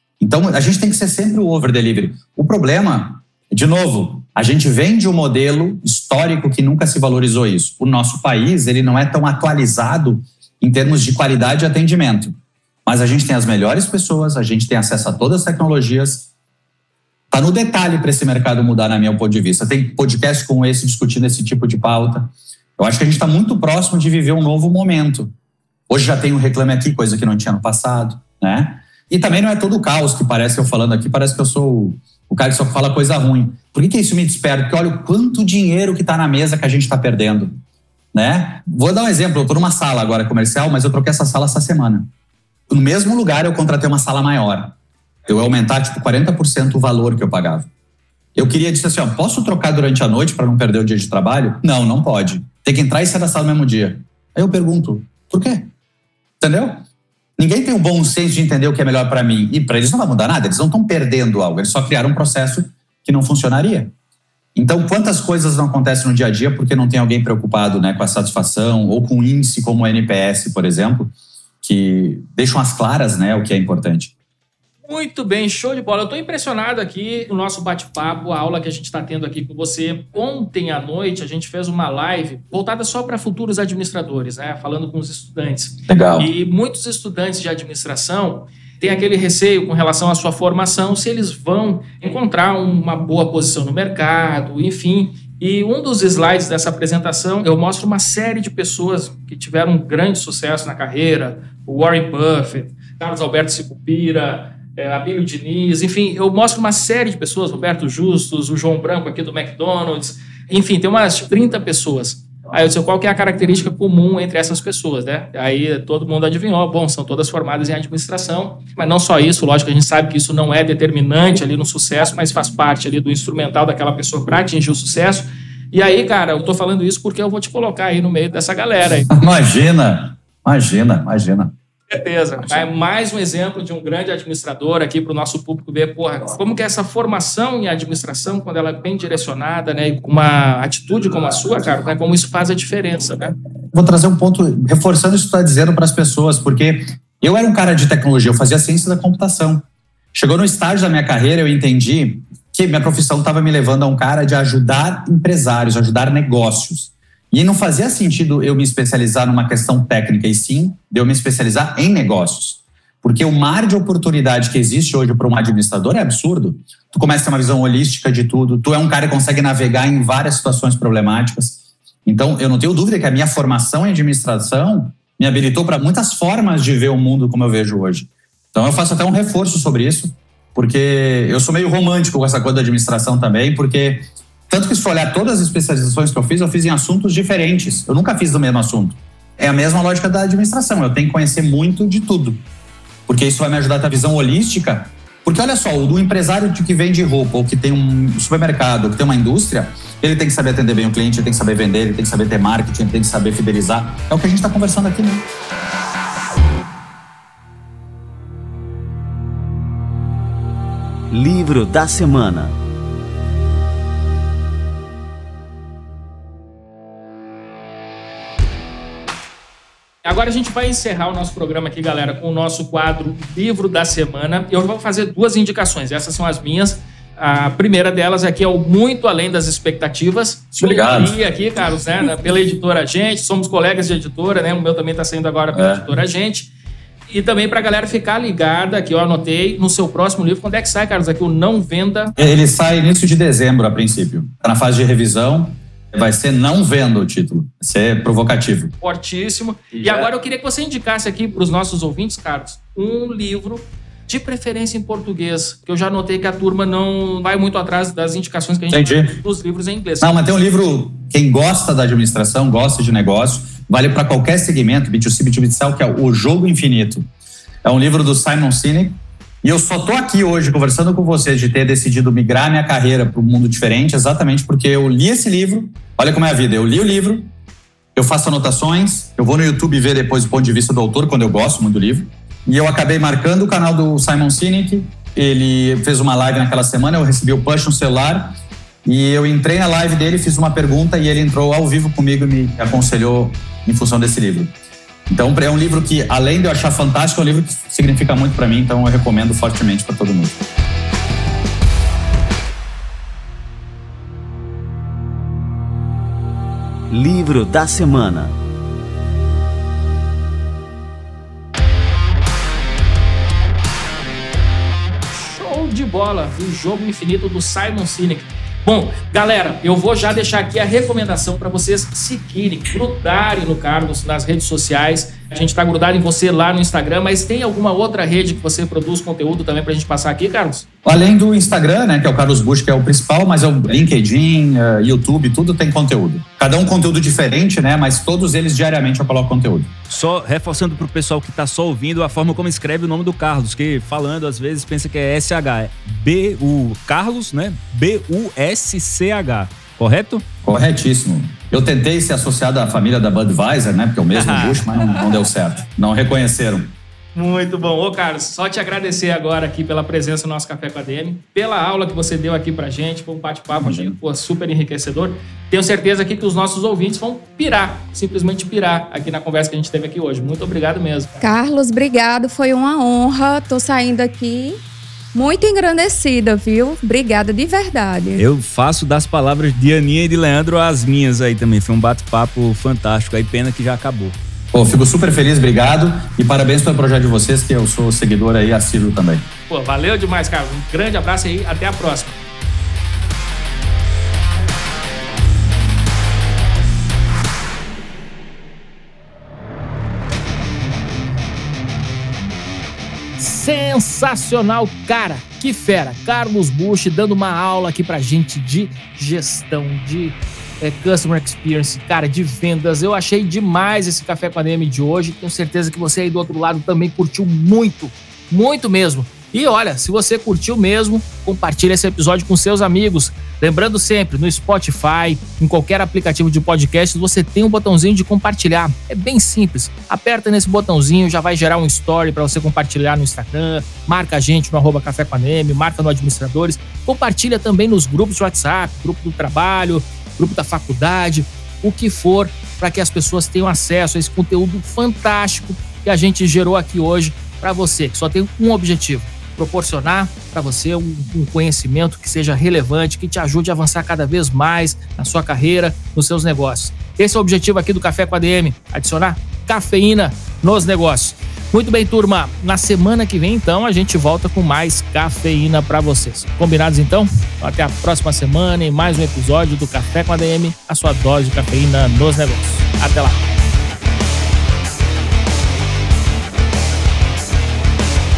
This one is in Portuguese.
Então, a gente tem que ser sempre o over delivery. O problema, de novo, a gente vem de um modelo histórico que nunca se valorizou isso. O nosso país, ele não é tão atualizado em termos de qualidade de atendimento. Mas a gente tem as melhores pessoas, a gente tem acesso a todas as tecnologias, Está no detalhe para esse mercado mudar, na minha ponto de vista. Tem podcast como esse discutindo esse tipo de pauta. Eu acho que a gente está muito próximo de viver um novo momento. Hoje já tem um Reclame Aqui, coisa que não tinha no passado, né? E também não é todo o caos que parece eu falando aqui, parece que eu sou o cara que só fala coisa ruim. Por que, que isso me desperta? Porque olha o quanto dinheiro que está na mesa que a gente está perdendo, né? Vou dar um exemplo. Eu estou numa sala agora comercial, mas eu troquei essa sala essa semana. No mesmo lugar eu contratei uma sala maior eu ia aumentar tipo 40% o valor que eu pagava. Eu queria dizer assim, ó, posso trocar durante a noite para não perder o dia de trabalho? Não, não pode. Tem que entrar e sair da sala no mesmo dia. Aí eu pergunto, por quê? Entendeu? Ninguém tem o bom senso de entender o que é melhor para mim. E para eles não vai mudar nada, eles não estão perdendo algo, eles só criaram um processo que não funcionaria. Então, quantas coisas não acontecem no dia a dia porque não tem alguém preocupado né, com a satisfação ou com um índice como o NPS, por exemplo, que deixam as claras né, o que é importante. Muito bem, show de bola. Eu estou impressionado aqui no nosso bate-papo, a aula que a gente está tendo aqui com você. Ontem à noite a gente fez uma live voltada só para futuros administradores, né? Falando com os estudantes. Legal. E muitos estudantes de administração têm aquele receio com relação à sua formação, se eles vão encontrar uma boa posição no mercado, enfim. E um dos slides dessa apresentação eu mostro uma série de pessoas que tiveram um grande sucesso na carreira, o Warren Buffett, Carlos Alberto Sicupira, é, Abílio Diniz, enfim, eu mostro uma série de pessoas, Roberto Justus, o João Branco aqui do McDonald's, enfim, tem umas 30 pessoas. Aí eu disse, qual que é a característica comum entre essas pessoas, né? Aí todo mundo adivinhou, bom, são todas formadas em administração, mas não só isso, lógico, a gente sabe que isso não é determinante ali no sucesso, mas faz parte ali do instrumental daquela pessoa para atingir o sucesso. E aí, cara, eu tô falando isso porque eu vou te colocar aí no meio dessa galera aí. Imagina, imagina, imagina certeza. É mais um exemplo de um grande administrador aqui para o nosso público ver, porra, como que essa formação em administração, quando ela é bem direcionada, né, e com uma atitude como a sua, cara, né, como isso faz a diferença, né? Vou trazer um ponto, reforçando isso que está dizendo para as pessoas, porque Eu era um cara de tecnologia, eu fazia ciência da computação. Chegou no estágio da minha carreira, eu entendi que minha profissão estava me levando a um cara de ajudar empresários, ajudar negócios. E não fazia sentido eu me especializar numa questão técnica, e sim de eu me especializar em negócios. Porque o mar de oportunidade que existe hoje para um administrador é absurdo. Tu começa a ter uma visão holística de tudo, tu é um cara que consegue navegar em várias situações problemáticas. Então, eu não tenho dúvida que a minha formação em administração me habilitou para muitas formas de ver o mundo como eu vejo hoje. Então, eu faço até um reforço sobre isso, porque eu sou meio romântico com essa coisa da administração também, porque tanto que se for olhar todas as especializações que eu fiz, eu fiz em assuntos diferentes. Eu nunca fiz do mesmo assunto. É a mesma lógica da administração. Eu tenho que conhecer muito de tudo. Porque isso vai me ajudar a ter a visão holística. Porque olha só, o empresário que vende roupa, ou que tem um supermercado, ou que tem uma indústria, ele tem que saber atender bem o cliente, ele tem que saber vender, ele tem que saber ter marketing, ele tem que saber fidelizar. É o que a gente está conversando aqui, né? Livro da semana. Agora a gente vai encerrar o nosso programa aqui, galera, com o nosso quadro Livro da Semana. Eu vou fazer duas indicações. Essas são as minhas. A primeira delas aqui é o Muito Além das Expectativas. Obrigado. aqui, Carlos, né, pela editora Gente. Somos colegas de editora, né? O meu também está saindo agora pela é. editora Gente. E também para a galera ficar ligada, que eu anotei, no seu próximo livro. Quando é que sai, Carlos? Aqui o Não Venda. Ele sai início de dezembro, a princípio. Está na fase de revisão. Vai ser não vendo o título. Vai ser provocativo. Fortíssimo. E, e agora eu queria que você indicasse aqui para os nossos ouvintes, Carlos, um livro de preferência em português, que eu já notei que a turma não vai muito atrás das indicações que a gente Entendi. tem dos livros em inglês. Não, mas tem um livro, quem gosta da administração, gosta de negócio, vale para qualquer segmento, B2C, B2B, que é O Jogo Infinito. É um livro do Simon Sinek, e eu só tô aqui hoje conversando com vocês de ter decidido migrar minha carreira para um mundo diferente, exatamente porque eu li esse livro. Olha como é a vida. Eu li o livro, eu faço anotações, eu vou no YouTube ver depois o ponto de vista do autor, quando eu gosto muito do livro. E eu acabei marcando o canal do Simon Sinek. Ele fez uma live naquela semana, eu recebi o push no celular. E eu entrei na live dele, fiz uma pergunta e ele entrou ao vivo comigo e me aconselhou em função desse livro. Então, é um livro que, além de eu achar fantástico, é um livro que significa muito para mim, então eu recomendo fortemente para todo mundo. Livro da semana. Show de bola! O jogo infinito do Simon Sinek. Bom, galera, eu vou já deixar aqui a recomendação para vocês seguirem, grudarem no Carlos nas redes sociais. A gente está grudado em você lá no Instagram, mas tem alguma outra rede que você produz conteúdo também para a gente passar aqui, Carlos? Além do Instagram, né, que é o Carlos Bush, que é o principal, mas é o LinkedIn, uh, YouTube, tudo tem conteúdo. Cada um conteúdo diferente, né, mas todos eles diariamente eu coloco conteúdo. Só reforçando para o pessoal que está só ouvindo a forma como escreve o nome do Carlos, que falando às vezes pensa que é SH, é B-U Carlos, né? B-U-S-C-H, correto? Corretíssimo. Eu tentei ser associado à família da Budweiser, né? Porque é o mesmo Bush, mas não, não deu certo. Não reconheceram. Muito bom. Ô, Carlos, só te agradecer agora aqui pela presença no nosso Café com a DM, pela aula que você deu aqui pra gente, foi um bate-papo, achei pô, super enriquecedor. Tenho certeza aqui que os nossos ouvintes vão pirar, simplesmente pirar aqui na conversa que a gente teve aqui hoje. Muito obrigado mesmo. Carlos, obrigado, foi uma honra. Tô saindo aqui muito engrandecida, viu? Obrigada de verdade. Eu faço das palavras de Aninha e de Leandro as minhas aí também. Foi um bate-papo fantástico. Aí pena que já acabou. Pô, fico super feliz, obrigado. E parabéns pelo projeto de vocês, que eu sou seguidor aí assíduo também. Pô, valeu demais, Carlos. Um grande abraço aí, até a próxima. Sensacional, cara. Que fera. Carlos Bush dando uma aula aqui pra gente de gestão, de é, customer experience, cara, de vendas. Eu achei demais esse café com a DM de hoje. Tenho certeza que você aí do outro lado também curtiu muito, muito mesmo. E olha, se você curtiu mesmo, compartilhe esse episódio com seus amigos. Lembrando sempre, no Spotify, em qualquer aplicativo de podcast, você tem um botãozinho de compartilhar. É bem simples. Aperta nesse botãozinho, já vai gerar um story para você compartilhar no Instagram. Marca a gente no arroba Café com a Neme, marca no Administradores. Compartilha também nos grupos de WhatsApp, grupo do trabalho, grupo da faculdade, o que for, para que as pessoas tenham acesso a esse conteúdo fantástico que a gente gerou aqui hoje para você, que só tem um objetivo: proporcionar para você um, um, conhecimento que seja relevante, que te ajude a avançar cada vez mais na sua carreira, nos seus negócios. Esse é o objetivo aqui do Café com a DM: adicionar cafeína nos negócios. Muito bem, turma. Na semana que vem, então, a gente volta com mais cafeína para vocês. Combinados, então? Até a próxima semana em mais um episódio do Café com a DM, a sua dose de cafeína nos negócios. Até lá.